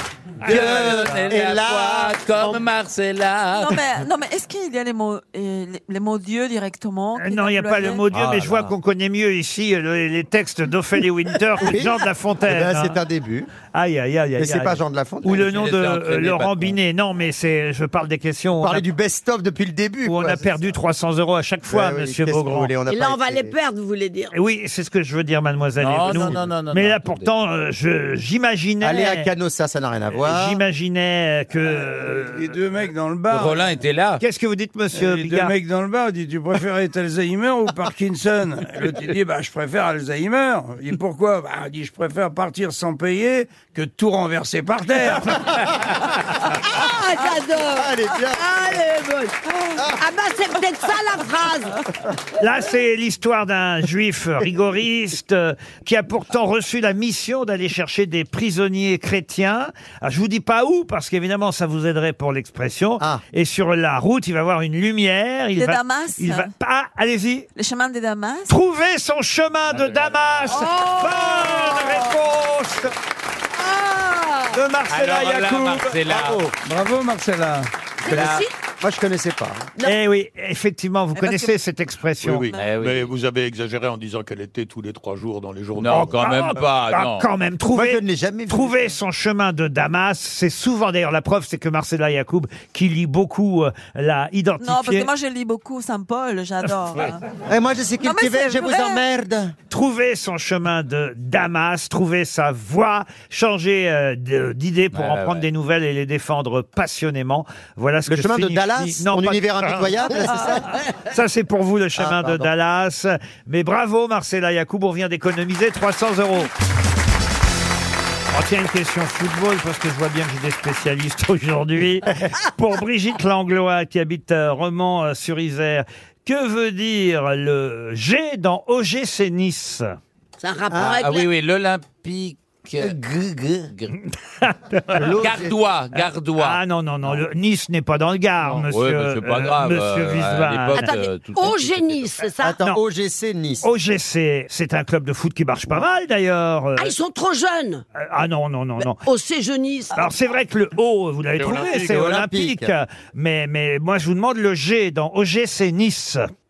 Dieu est là comme Marcella. Non mais, non, mais est-ce qu'il y a les mots, et les, les mots Dieu directement Euh, Non, il n'y a pas le mot Dieu, Ah mais je vois qu'on connaît mieux ici euh, le- les textes d'Ophélie Winter que de Jean de La Fontaine. hein. Eh ben, c'est un début. Aïe, aïe, aïe, aïe. Mais c'est aïe. pas Jean de La Fontaine. Ou le Il nom les de a euh, entraînés, Laurent patron. Binet. Non, mais c'est, je parle des questions. parlait du best-of depuis le début. Où on a perdu 300 euros à chaque fois, Ouais, Bah oui, monsieur qu'est-ce que vous Beaugrand. voulez, Et là, on va les perdre, vous voulez dire. Et Oui, c'est ce que je veux dire, mademoiselle. Non, Evenou. non, non, non, non, Mais non, là, attendez. pourtant, euh, je, j'imaginais. Aller à Canossa, ça n'a rien à voir. J'imaginais que. euh, Les deux mecs dans le bar. Roland était là. Qu'est-ce que vous dites, monsieur Les deux Bigard mecs dans le bar, dit Tu préfères être Alzheimer ou Parkinson L'autre, il dit bah, Je préfère Alzheimer. Il dit Pourquoi bah, Il dit Je préfère partir sans payer que tout renverser par terre. Ah, j'adore Elle est bien Elle est bonne Ah bah, c'est peut-être ça, la phrase Là, c'est l'histoire d'un juif rigoriste euh, qui a pourtant reçu la mission d'aller chercher des prisonniers chrétiens. Ah, je vous dis pas où, parce qu'évidemment, ça vous aiderait pour l'expression. Ah. Et sur la route, il va voir une lumière. Il Des va, Damas Il va, ah, allez-y. Le chemin de Damas Trouver son chemin de Damas. Oh Bonne réponse Ah de Marcella Alors là, Yacoub. Marcella. Bravo. Bravo, Marcella. Là, Merci. moi, je connaissais pas. Eh oui, effectivement, ben, vous Eh, parce connaissez que- cette Oui, expression. oui. Eh Ah Mais vous avez exagéré en disant qu'elle était tous les trois jours dans les journaux. Oh, ah, ah, Quand même, trouver, trouver son chemin de Damas, c'est souvent d'ailleurs la preuve, c'est que Marcella Yacoub, qui lit beaucoup, euh, l'a identifié. Non, parce que moi, je lis beaucoup Saint-Paul, j'adore. hein. Et moi, je sais Non, mais c'est vrai. Trouver son chemin de Damas, trouver sa voie, changer euh, de- d'idée pour Ouais, en ouais, prendre ouais. des nouvelles et les défendre passionnément. Voilà ce Le que chemin de signifie- Dallas, Non, mon pas- univers impitoyable, c'est ça Ça, c'est pour vous, le chemin de pardon. Dallas. Mais bravo, Marcella Yacoub, on vient d'économiser 300 euros. On tient une question football parce que je vois bien que j'ai des spécialistes aujourd'hui. Pour Brigitte Langlois qui habite à Romans euh, sur Isère, que veut dire le G dans OGC Nice C'est un rapport Ah, avec ah la- oui, oui, l'Olympique. Gardois, Gardois. Ah non, non, non, le- Nice n'est pas dans le Gard, Non, monsieur, ouais, mais c'est pas euh, grave, monsieur euh, à Wiesmann. l'époque, Attendez, euh, tout Au génie, c'est ça Non. OGC Nice. OGC, c'est un club de foot qui marche pas mal d'ailleurs. Euh, Ah, ils sont trop jeunes euh, ah non, non, non, non. Au Génis Alors c'est vrai que le O, vous l'avez C'est trouvé, olympique, c'est olympique. olympique. Mais, mais moi je vous demande le G dans OGC Nice.